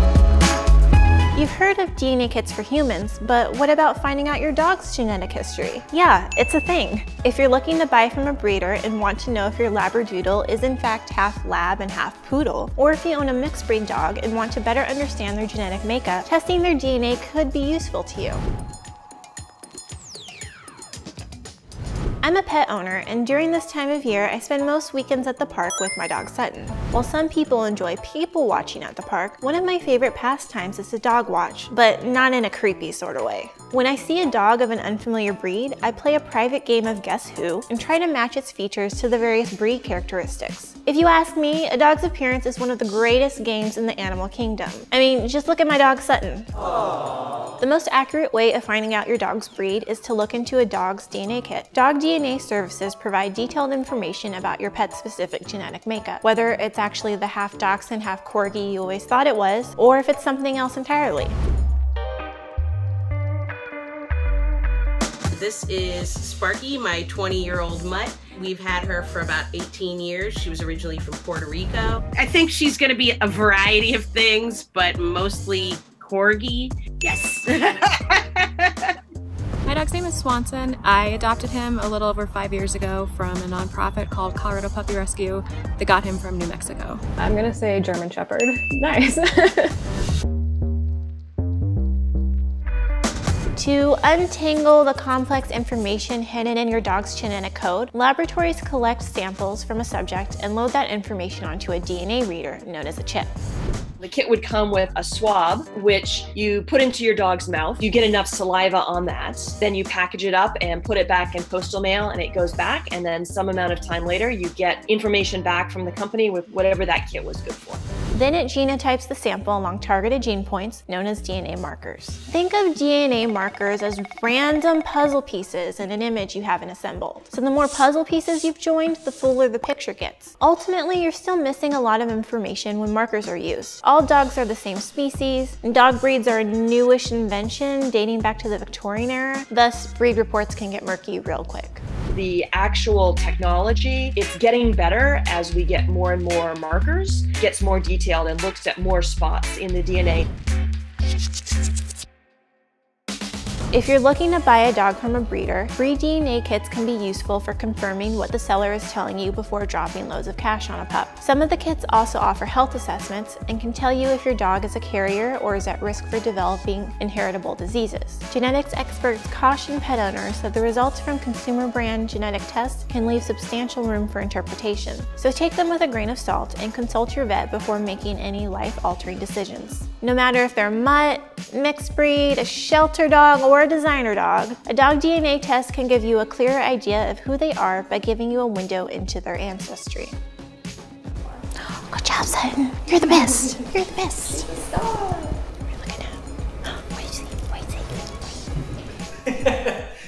You've heard of DNA kits for humans, but what about finding out your dog's genetic history? Yeah, it's a thing. If you're looking to buy from a breeder and want to know if your Labradoodle is in fact half lab and half poodle, or if you own a mixed breed dog and want to better understand their genetic makeup, testing their DNA could be useful to you. I'm a pet owner, and during this time of year, I spend most weekends at the park with my dog Sutton. While some people enjoy people watching at the park, one of my favorite pastimes is to dog watch, but not in a creepy sort of way. When I see a dog of an unfamiliar breed, I play a private game of Guess Who and try to match its features to the various breed characteristics. If you ask me, a dog's appearance is one of the greatest games in the animal kingdom. I mean, just look at my dog Sutton. Aww. The most accurate way of finding out your dog's breed is to look into a dog's DNA kit. Dog DNA services provide detailed information about your pet's specific genetic makeup, whether it's actually the half dachshund, half corgi you always thought it was, or if it's something else entirely. This is Sparky, my 20 year old mutt. We've had her for about 18 years. She was originally from Puerto Rico. I think she's going to be a variety of things, but mostly corgi. Yes. My dog's name is Swanson. I adopted him a little over five years ago from a nonprofit called Colorado Puppy Rescue that got him from New Mexico. I'm gonna say German Shepherd. Nice. To untangle the complex information hidden in your dog's genetic code, laboratories collect samples from a subject and load that information onto a DNA reader known as a chip. The kit would come with a swab, which you put into your dog's mouth. You get enough saliva on that. Then you package it up and put it back in postal mail and it goes back. And then some amount of time later, you get information back from the company with whatever that kit was good for. Then it genotypes the sample along targeted gene points known as DNA markers. Think of DNA markers as random puzzle pieces in an image you haven't assembled. So the more puzzle pieces you've joined, the fuller the picture gets. Ultimately, you're still missing a lot of information when markers are used. All dogs are the same species, and dog breeds are a newish invention dating back to the Victorian era, thus breed reports can get murky real quick the actual technology, it's getting better as we get more and more markers, gets more detailed and looks at more spots in the DNA. If you're looking to buy a dog from a breeder, free DNA kits can be useful for confirming what the seller is telling you before dropping loads of cash on a pup. Some of the kits also offer health assessments and can tell you if your dog is a carrier or is at risk for developing inheritable diseases. Genetics experts caution pet owners that the results from consumer brand genetic tests can leave substantial room for interpretation. So take them with a grain of salt and consult your vet before making any life-altering decisions. No matter if they're mutt, mixed breed, a shelter dog, or a designer dog, a dog DNA test can give you a clearer idea of who they are by giving you a window into their ancestry. Good job, Sutton. You're the best. You're the best. We're looking at. See. See.